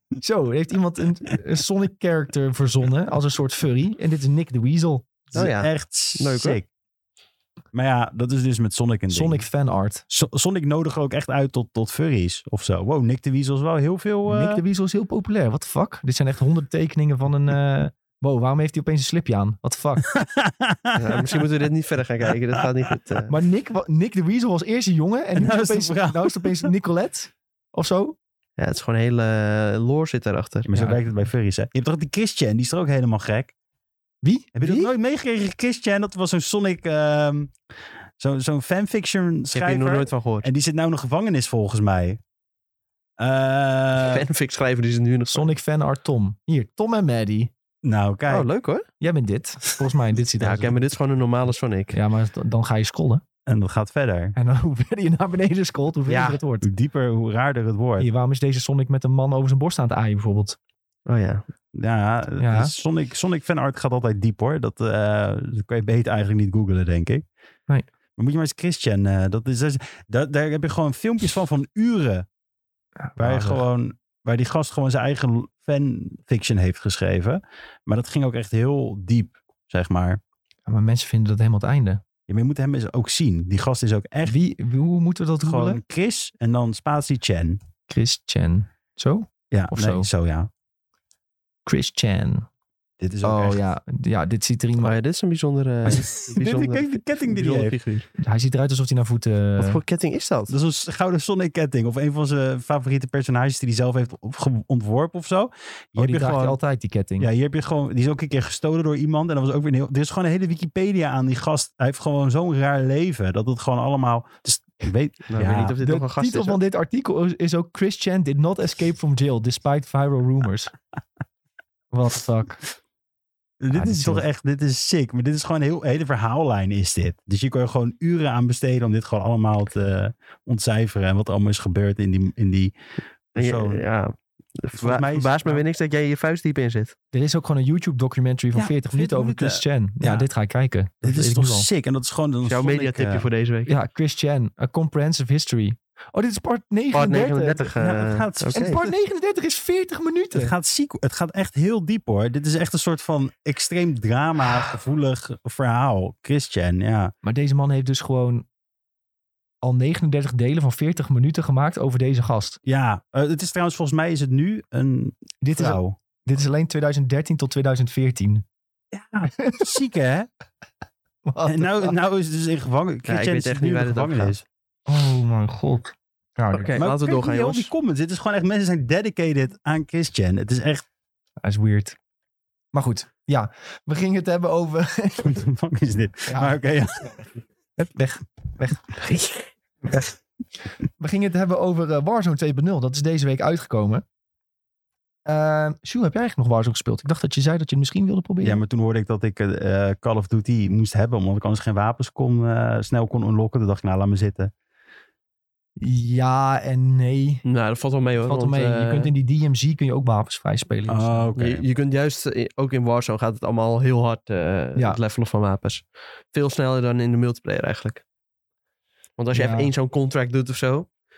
Zo, heeft iemand een, een Sonic character verzonnen als een soort furry. En dit is Nick de Weasel. Het is Oh ja. Echt Leuk, hoor. sick. Maar ja, dat is dus met Sonic en Sonic fanart. Sonic nodig ook echt uit tot, tot furries of zo. Wow, Nick de Weasel is wel heel veel... eh, Nick de Weasel is heel populair. What the fuck? Dit zijn echt honderd tekeningen van een... eh, Wow, waarom heeft hij opeens een slipje aan? What the fuck? Ja, misschien moeten we dit niet verder gaan kijken. Dat gaat niet goed. eh. Maar Nick, wa- Nick de Weasel was eerst een jongen. En, En nu nou is is het opeens, een vrouw. nou is het opeens Nicolette. Of zo. Ja, het is gewoon hele eh, lore zit daarachter. Maar zo Ja. werkt het bij furries, hè? Je hebt toch die Christian, die is er ook helemaal gek. Wie? Heb je Wie? dat nooit meegekregen? Christian, dat was zo'n Sonic... ehm, zo- zo'n fanfiction Ik heb hier schrijver. nog nooit van gehoord. En die zit nou in de gevangenis, volgens mij. Eh, Fanfic schrijver die ze nu nog... Sonic fanart Tom. Hier, Tom en Maddie. nou, kijk. Oh, leuk hoor. Jij bent dit. Volgens mij, dit ziet Ja, eruit. oké, maar dit is gewoon een normale Sonic. Ja, maar d- dan ga je scrollen. En dat gaat verder. En dan, hoe verder je naar beneden scrolt, hoe verder Ja. het wordt. Hoe dieper, hoe raarder het wordt. Hier, waarom is deze Sonic met een man over zijn borst aan het aaien bijvoorbeeld? Oh ja. Ja, eh, Ja. Sonic, Sonic fanart gaat altijd diep hoor. Dat, eh, dat kan je beter eigenlijk niet googlen, denk ik. Nee. Maar moet je maar eens Christian. eh, dat is, dat is- daar, daar heb je gewoon filmpjes van van uren. Waar, je waardig. gewoon, waar die gast gewoon zijn eigen fanfiction heeft geschreven. Maar dat ging ook echt heel diep, zeg maar. Ja, maar mensen vinden dat helemaal het einde. Ja, maar je moet hem eens ook zien. Die gast is ook echt Wie, wie- hoe moeten we dat googelen? gewoon Chris en dan spatie Chen. Chris Chen. Zo? Ja, Of nee, zo. zo. ja. Chris Chen. Dit is ook Oh echt... ja. ja, dit ziet er iemand... Maar ja, dit is een bijzondere... Dit- bijzonder- Kijk de ketting die hij bijzondere heeft. figuur. Hij ziet eruit alsof hij naar voeten... Wat voor ketting is dat? Dat is een gouden Sonic-ketting. Of een van zijn favoriete personages die hij zelf heeft opge- ontworpen of zo. Oh, Hier die heb je draagt hij gewoon, altijd, die ketting. ja, hier heb je gewoon, die is ook een keer gestolen door iemand. En dat was ook weer een heel, er is gewoon een hele Wikipedia aan die gast. Hij heeft gewoon zo'n raar leven. Dat het gewoon allemaal... Dus, ik weet, Nou, ik ja, weet niet of dit nog De een gast titel is. van hoor. dit artikel is- is ook Christian did not escape from jail despite viral rumors. What the fuck. dit Ja, is dit is toch heel- echt, dit is sick. Maar dit is gewoon een heel, hele verhaallijn is dit. Dus je kan er gewoon uren aan besteden om dit gewoon allemaal te eh, ontcijferen. En wat er allemaal is gebeurd in die, in die En je- persoon. Ja, Volgens mij mij is- verbaast me weer niks dat jij je vuist diep in zit. Er is ook gewoon een YouTube documentary van Ja, 40 minuten 40 over Chris Chan. Ja, Ja. dit ga ik kijken. Dat Dit weet is ik nu toch al. sick. En dat is gewoon... Dan Dat is jouw stond ik, mediatipje eh, voor deze week. Ja, Chris Chan, A Comprehensive History. Oh, dit is part 39. Part 39. Ja, dat eh, gaat- oké. En part 39 is 40 minuten. Het gaat, ziek, het gaat echt heel diep hoor. Dit is echt een soort van extreem drama, gevoelig verhaal. Christian, ja. Maar deze man heeft dus gewoon al 39 delen van 40 minuten gemaakt over deze gast. Ja, eh, het is trouwens volgens mij is het nu een Dit is, vrouw. dit is alleen 2013 tot 2014. Ja, ziek hè? En nou, nou is het dus in Ja, gevangenis. Christian ik weet is echt nu niet in waar de dit over gevangenis. gaat. Oh mijn god. Nou, Oké, Maar laten we kijk doorgaan, die, al jongens. die comments. Het is gewoon echt, mensen zijn dedicated aan Christian. Het is echt, dat is weird. Maar goed, ja. We gingen het hebben over... what the fuck is dit? Ja, Maar oké, ja. hup, weg, weg. Weg. We gingen het hebben over eh, Warzone 2.0. Dat is deze week uitgekomen. Eh Sjoe, heb jij eigenlijk nog Warzone gespeeld? Ik dacht dat je zei dat je het misschien wilde proberen. ja, maar toen hoorde ik dat ik eh, Call of Duty moest hebben, omdat ik anders geen wapens kon, eh, snel kon unlocken. Toen dacht ik, nou laat me zitten. ja en nee. Nou, dat valt wel mee hoor. Valt er want, mee. je eh, Ah. kunt in die DMZ kun je ook wapens vrij spelen. Oh, oké. Je, je kunt juist, eh, ook in Warzone gaat het allemaal heel hard, eh Ja. het levelen van wapens. Veel sneller dan in de multiplayer eigenlijk. Want als je Ja. even één zo'n contract doet of zo,